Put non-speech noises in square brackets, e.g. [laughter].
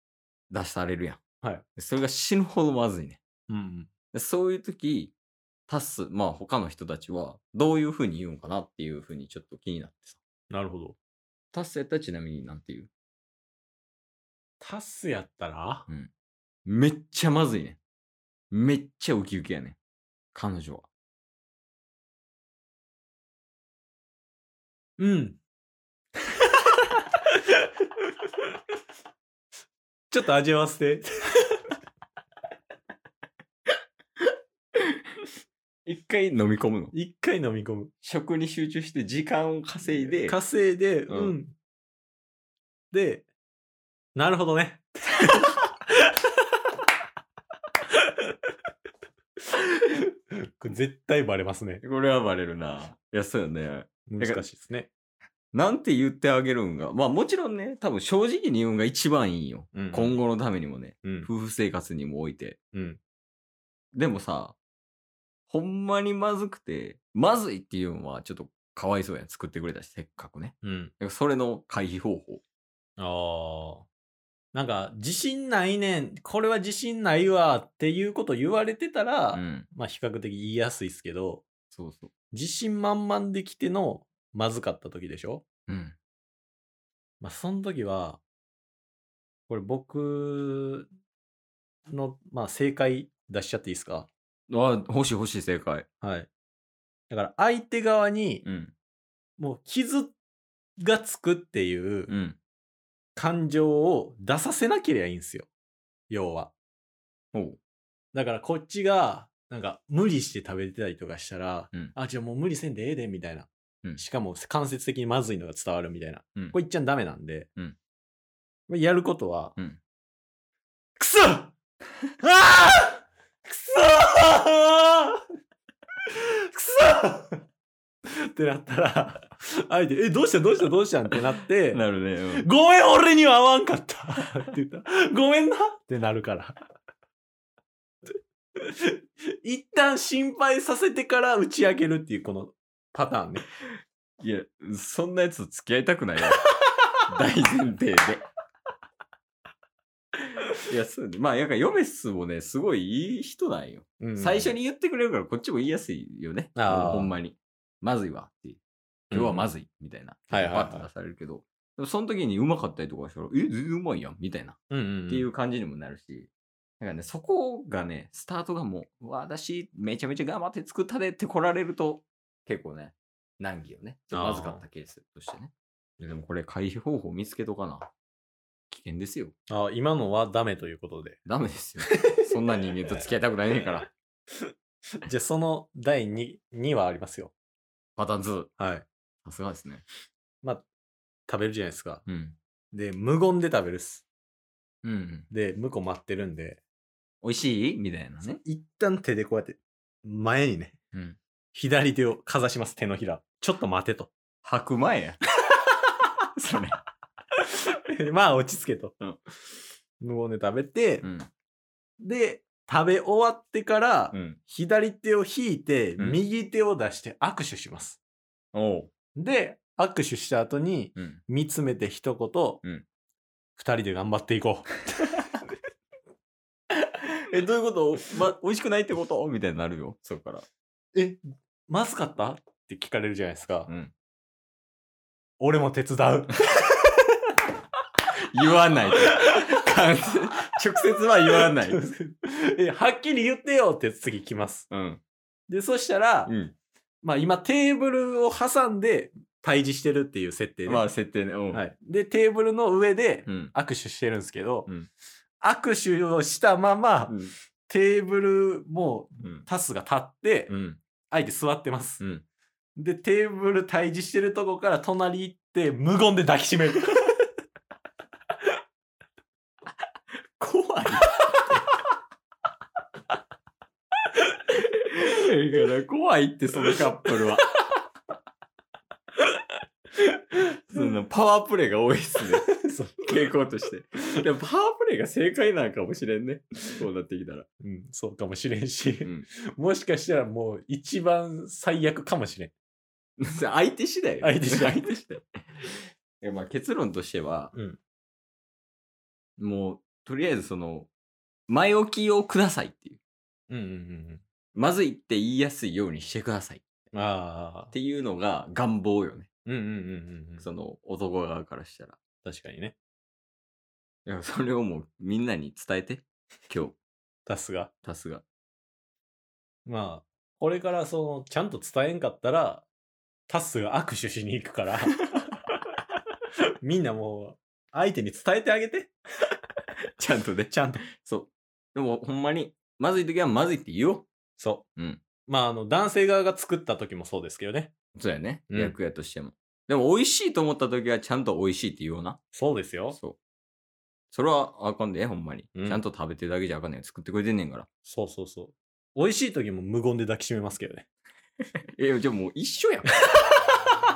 出されるやん。はいでそれが死ぬほどまずいね。うんうん。でそういう時、タス、まあ他の人たちは、どういう風に言うんかなっていう風にちょっと気になってさ。なるほど。タスやったらちなみになんて言うタスやったらめっちゃまずいね。めっちゃウキウキやね。彼女は。うん。 [laughs] ちょっと味わわせて。一回飲み込むの。一回飲み込む。食に集中して時間を稼いで、稼いで、ううんん。で、なるほどね。これ絶対バレますね。これはバレるな。いや、そうよね。難しいですね。なんて言ってあげるんが。まあもちろんね、多分正直に言うんが一番いいよ。うん今後のためにもね、うん。夫婦生活にもおいて。うん。でもさ、ほんまにまずくて、まずいっていうのはちょっとかわいそうやん。作ってくれたし、せっかくね。うん。だからそれの回避方法。ああ。なんか、自信ないねん。これは自信ないわ。っていうこと言われてたら、うん。まあ比較的言いやすいですけど、そうそう。自信満々できての、まずかった時でしょうん。まあ、その時は、これ僕の、まあ、正解出しちゃっていいですかあ、欲しい欲しい正解。はい。だから、相手側にう、ん。。もう、傷がつくっていううん感情を出させなければいいんですよ。要は。おう。だから、こっちが、なんか、無理して食べてたりとかしたら、うんあ、じゃあもう無理せんでええで、みたいな。うんしかも、間接的にまずいのが伝わるみたいな。うんこれ言っちゃダメなんで、うんこれやることは、うんく [laughs] そああくそくそってなったら、相手、え、どうしたどうしたどうしたんってなって、 [laughs] なるね。うんごめん、俺には合わんかったって言ったら。ごめんなってなるから。一旦心配させてから打ち明けるっていうこのパターンね。いや、そんなやつと付き合いたくないよ。 [laughs] 大前提で。いや、そうね。まあ、やっぱヨメスもね、すごいいい人なんよ。最初に、に言ってくれるから、こっちも言いやすいよね。あーほんまに。まずいわっていう。今日はまずい、みたいな。はいはいはいパッと出されるけど。でもその時にうまかったりとかしたら、え、全然うまいやん、みたいな。うんうんうんっていう感じにもなるし。だからね、そこがね、スタートがもう、私、めちゃめちゃ頑張って作ったでって来られると、結構ね、難儀よね。あーまずかったケースとしてね。でもこれ、回避方法見つけとかな。危険ですよ。あ今のはダメということ [laughs] で。ダメですよ。そんな人間と付き合いたくないねん [laughs] から。じゃあその第 2, 2はありますよ。パターン2。はい。さすがですね。まあ、食べるじゃないですか。うん。で、無言で食べるっす。うんうん。で、向こう待ってるんで、美味しいみたいなね。一旦手でこうやって、前にね、うん。左手をかざします、手のひら。ちょっと待てと。 [laughs] 吐く前 [laughs] や。それ。まあ、落ち着けと。うん無言で食べて、うん。で、食べ終わってから、うん。左手を引いて、うん右手を出して握手します。おう。で、握手した後に、うん。見つめて一言、うん二人で頑張ってい [laughs] こえ、どういうことま、美味しくないってことみたいになるよ。そっから。う。え、まずかったって聞かれるじゃないですか。うん。俺も手伝う。 [laughs] 言わないと。完全直接は言わ [laughs] ない。う [laughs] え、はっきり言ってよって次来ます。ん。で、そしたら、うん。まあ今テーブルを挟んで対峙してるっていう設定で。まあ、設定ね。うん。はい、で、テーブルの上でうん。握手してるんですけど、うん握手をしたまま、うん。テーブルもうん。タスが立って、うん。相手座ってます、うん。で、テーブル対峙してるとこから隣行って、無言で抱きし [laughs] める。怖い。だから怖いってそのカップ [laughs] ルは。そのパワープレイが多いっすね。そう傾向として。でもパワープレイが正解なんかもしれんね。そうなってきたら。うん、そうかもしれんし、んもしかしたらもう一番最悪かもしれん。 [laughs] 相手次第よ相手次第相手次第。 [laughs] えまあ結論としては、うんもうとりあえずその、前置きをくださいっていう。うんうんうんまずいって言いやすいようにしてください。うん。ああっ。ていうのが願望よね。うんうんうんうん。その男側からしたら。確かにね。いや、それをもうみんなに伝えて。今日、タスが。タスが。まあ、これからその、ちゃんと伝えんかったら、タスが握手しに行く [laughs] から、みんなもう、相手に伝えてあげて。ちゃんとね。ちゃんと。そう。でもほんまに、まずい時はまずいって言おう。そう。うんまあ、あの、男性側が作った時もそうですけどね。そうやね。うん役やとしても。でも美味しいと思った時はちゃんと美味しいって言おうな。そうですよ。そう。それはあかんで、ほんまに。うんちゃんと食べてるだけじゃあかんねん。作ってくれてんねんから。そうそうそう。美味しい時も無言で抱きしめますけ [laughs] どね。え、じゃあもう一緒やん。